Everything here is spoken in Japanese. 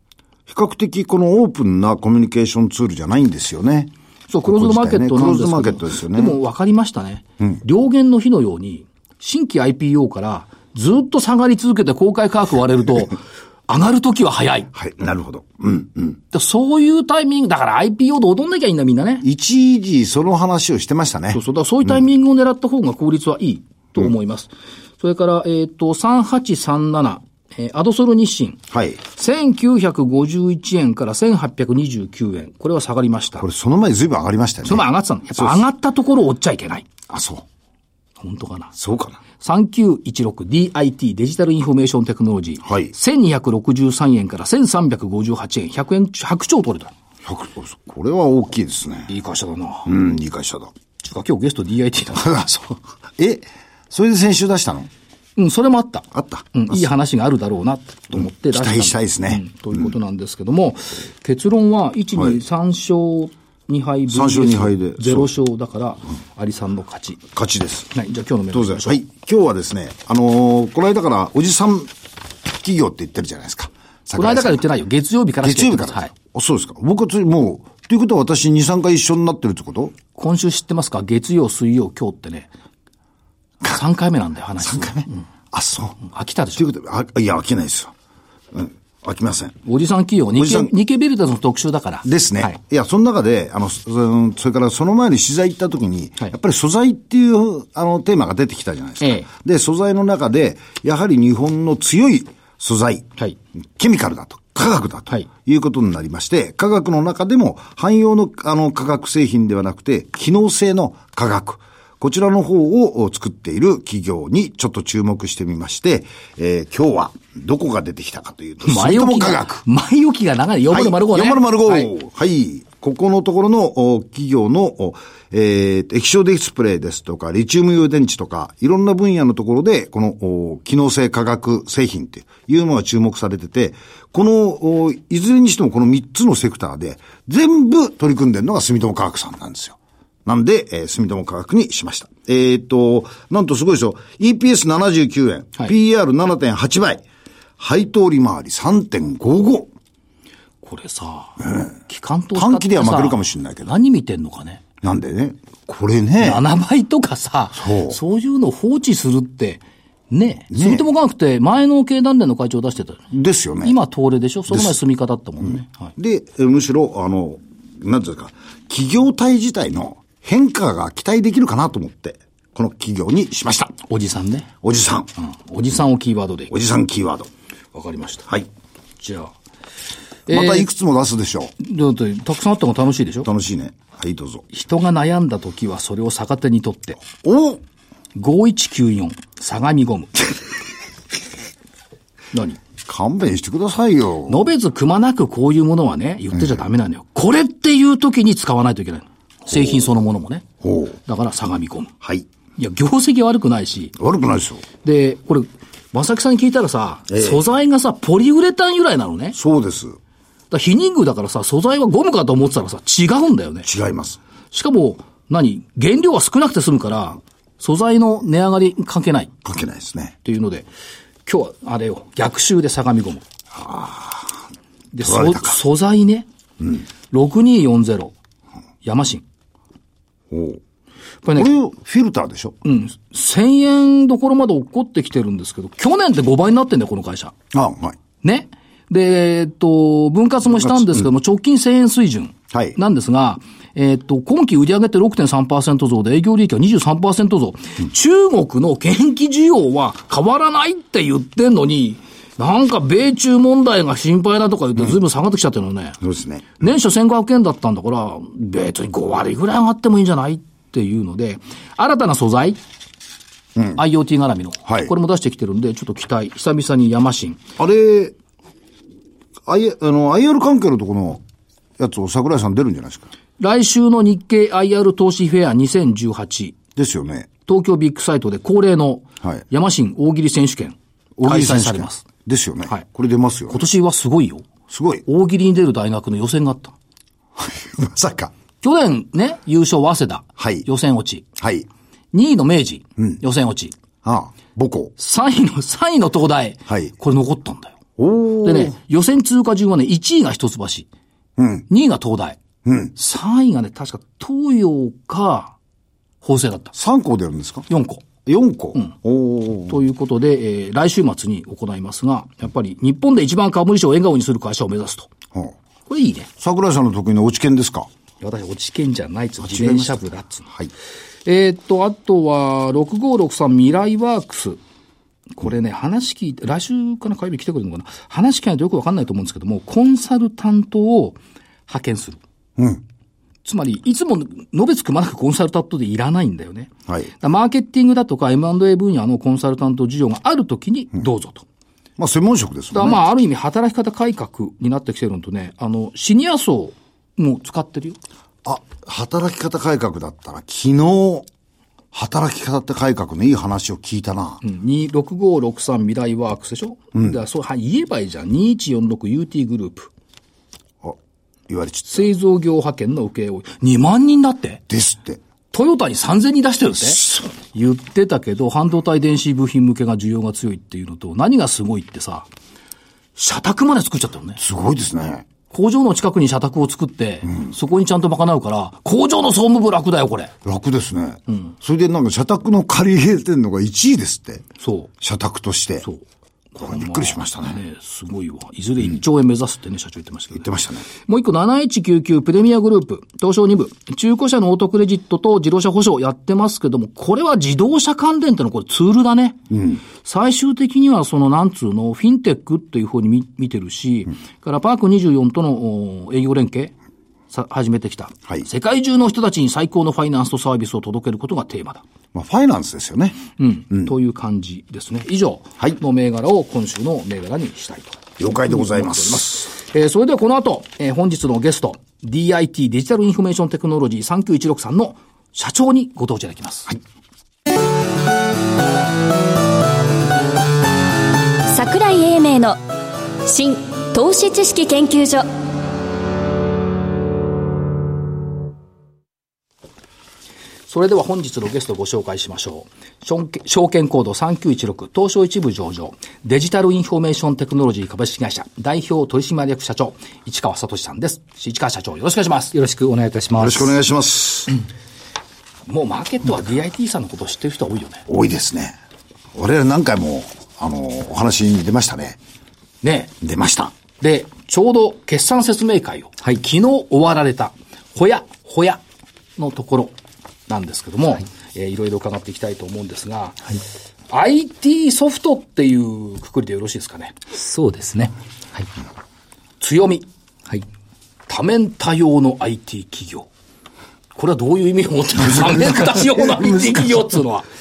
比較的このオープンなコミュニケーションツールじゃないんですよね。そう、クローズドマーケットなんですけど。ここ自体ねクローズドマーケットですよでね。も分かりましたね。両元の日のように、新規 IPO からずっと下がり続けて公開価格を割れる と、上がるときは早い。はい、なるほど。うん、うん。だそういうタイミング、だから IPO で踊んなきゃいいんだ、みんなね。一時その話をしてましたね。そうそう。だからそういうタイミングを狙った方が効率はいいと思います。それから、えっ、と、3837、えーアドソル日清。はい。 1951円から1829円。これは下がりましたこ。れその前ずいぶん上がりましたよね。その前上がってたの。やっぱ上がったところを追っちゃいけない。あ、そう。本当かな。そうかな。 3916DIT デジタルインフォメーションテクノロジー。はい1263円から1358円。100円、100兆取れた。 100これは大きいですね。いい会社だな。 うん、いい会社だ。ちゅうか今日ゲスト DIT だな。 あ、そう。え、それで先週出したのうん、それもあった。あったうん、いい話があるだろうな、と思って出したんだ、期待したいですねうんということなんですけども、結論は、1、はい2、3勝2敗分三勝二敗で0勝だから、アリさんの勝ち。勝ちです。はい、じゃあ今日のメールどうぞ。はい。今日はですね、あのーこの間からおじさん企業って言ってるじゃないですか。この間から言ってなないいよ。月曜日からし月曜日か言らってますはですか、い。あそうですか。僕はついもう、ということは私2、3回一緒になってるってこと今週知ってますか月曜、水曜、今日ってね、3回目なんだよ、話。3回目、うん、あ、そう。飽きたでしといょ。うことで、あいや、飽きないですよ。うん。飽きません。おじさん企業、ニおじさんケニケベルダの特集だから。ですね。はいい、や、その中で、あの、そそそれからその前に取材行った時に、はいやっぱり素材っていう、あの、テーマが出てきたじゃないですか。ええで、素材の中で、やはり日本の強い素材、はいケミカルだと、科学だと、はいい、うことになりまして、科学の中でも、汎用の、あの、科学製品ではなくて、機能性の科学。こちらの方をお作っている企業にちょっと注目してみまして、えー今日はどこが出てきたかというと、前置もき科が学。、前置きが長い。4 0 0 5ね。はい、4005。はい。ここのところのお企業の、おえー、液晶ディスプレイですとか、リチウム用電池とか、いろんな分野のところで、この、お機能性化学製品っていうのが注目されてて、この、おいずれにしてもこの3つのセクターで、全部取り組んでるのが住友科学さんなんですよ。なんで、えー、住友科学にしました。えーっと、なんとすごいですよ。EPS79 円、はい PR7.8 倍、配当利回り3.55。これさ、機関投資短期では負けるかもしれないけど何見てんのかね。なんでね、これね、 7倍とかさ、そそうういうのを放置するって、ねえ。住友科学って前の経団連の会長出してたよね。ですよね。今、東レでしょその前住み方だったもんね。はい。で、えむしろ、あの、なんていうか、企業体自体の変化が期待できるかなと思って、この企業にしました。おじさんね。おじさん。うんおじさんをキーワードで。おじさんキーワード。わかりました。はい。じゃあ。またいくくつも出すでしょう。だって、たくさんあったの楽しいでしょ楽しいね。はい、どうぞ。人が悩んだ時はそれを逆手にとって。お5194、相模ゴム。 何勘弁してくださいよ。述べずくまなくこういうものはね、言ってちゃダメなのよ。これっていう時に使わないといけないの。製品そのものもね。ほう。だから相模ゴム。はい。いや、業績悪くないし。悪くないですよ。で、これ、正木さんに聞いたらさ、ええ素材がさ、ポリウレタン由来なのね。そうです。だから非人具だからさ、素材はゴムかと思ってたらさ、違うんだよね。違います。しかも、何原料は少なくて済むから、素材の値上がり関係ないっ関係ないですね。ていうので、今日はあれよ、逆襲で相模ゴム。で、取られそたか素材ね、6240、ヤマシン。おうこれこね、れをフィルターでしょ。うん。 1000円どころまで落っこってきてるんですけど、去年って5倍になってんだよ、この会社。あ、はい。ね。で、えっと、分割もしたんですけども、直近1000円水準はいなんですが、えっと、今期売上って6.3%増で営業利益は23%増。中国の研究需要は変わらないって言ってんのに、なんか米中問題が心配だとか言って随分下がってきちゃってるのね。そうですね。年初1500円だったんだから、別に5割ぐらい上がってもいいんじゃないっていうので、新たな素材、IoT 絡みの、はいこれも出してきてるんで、ちょっと期待。久々にヤマシン。あれ、I、あの、IR 関係のとこのやつを桜井さん出るんじゃないですか。来週の日経 IR 投資フェア2018、ですよね。東京ビッグサイトで恒例のはい山新大喜利選手権開催されます。ですよね。はいこれ出ますよね、今年はすごいよ。すごい。大喜利に出る大学の予選があった。まさか。去年ね、優勝は早稲田。はい予選落ち。はい。 2位の明治。予選落ち。ああ、母校。 3位の、3位の東大。はいこれ残ったんだよ。おでね、予選通過順はね、1位が一橋。うん。 2位が東大。うん。 3位がね、確か東洋か、法政だった。 3校出るんですか4個。 ?4 校。おお。ということで、えー来週末に行いますが、やっぱり日本で一番株主を笑顔にする会社を目指すと。はあこれいいね。桜井さんの得意の落ち研ですか私、落ち券じゃないっつう自違い転ました車部だっつうの。はい。えーっと、あとは、6563未来ワークス。これね、話聞いて、来週かな火曜日来てくれるのかな話聞かないとよくわかんないと思うんですけども、コンサルタントを派遣する。うん。つまり、いつも、のべつくまなくコンサルタントでいらないんだよね。はいだからマーケティングだとか M&A 分野のコンサルタント需要があるときに、どうぞと。まあ、専門職ですだかもんらね。まあ、ある意味、働き方改革になってきてるのとね、あの、シニア層も使ってるよ。あ、働き方改革だったら、昨日、働き方改革のいい話を聞いたな。うん、2 6563未来ワークスでしょ、だからそう、はい、言えばいいじゃん。2146UT グループ。あ、言われちゃっ製造業派遣の請負。2万人だってた。ですって。トヨタに3000人出してるって言ってたけど、半導体電子部品向けが需要が強いっていうのと、何がすごいってさ、社宅まで作っちゃったよね。すごいですね。工場の近くに社宅を作って、そこにちゃんと賄うから、工場の総務部楽だよ、これ。楽ですね。それでなんか社宅の借り入れてんのが1位ですって。そう。社宅として。そう。これびっくりしましたね。ねすごいわ。いずれ1兆円目指すってね、社長言ってましたけど、言ってましたね。もう一個7199プレミアグループ、東証2部、中古車のオートクレジットと自動車保証やってますけども、これは自動車関連ってのはこれツールだね。最終的にはそのなんつうの、フィンテックっていう方に見見てるし、からパーク24とのお営業連携さ始めてきた、はい世界中の人たちに最高のファイナンスとサービスを届けることがテーマだ。まあ、ファイナンスですよね。うん。という感じですね。以上はいの銘柄を今週の銘柄にしたいと。了解でございます。えーそれではこの後、えー本日のゲスト、DIT デジタルインフォメーションテクノロジー3916さんの社長にご登場いただきます。桜井英明の新投資知識研究所それでは本日のゲストをご紹介しましょう。証券証券コード3916東証一部上場デジタルインフォメーションテクノロジー株式会社代表取締役社長市川聡さんです。市川社長よろしくお願いします。よろしくお願いいたしよまろしす。くお願いします。もうマーケットは DIT さんのことを知ってる人は多いよね。多いですね。我々何回も、あの、お話に出ましたね。ねえ出ました。で、ちょうど決算説明会を、昨日終わられた、ほや、ほやのところなんですけども、いえーいろいろ伺っていきたいと思うんですが、IT ソフトっていうくくりでよろしいですかね。そうですね。はい。強み、はい。多面多様の IT 企業。これはどういう意味を持ってるんですか多面多様の IT 企業っていうのは。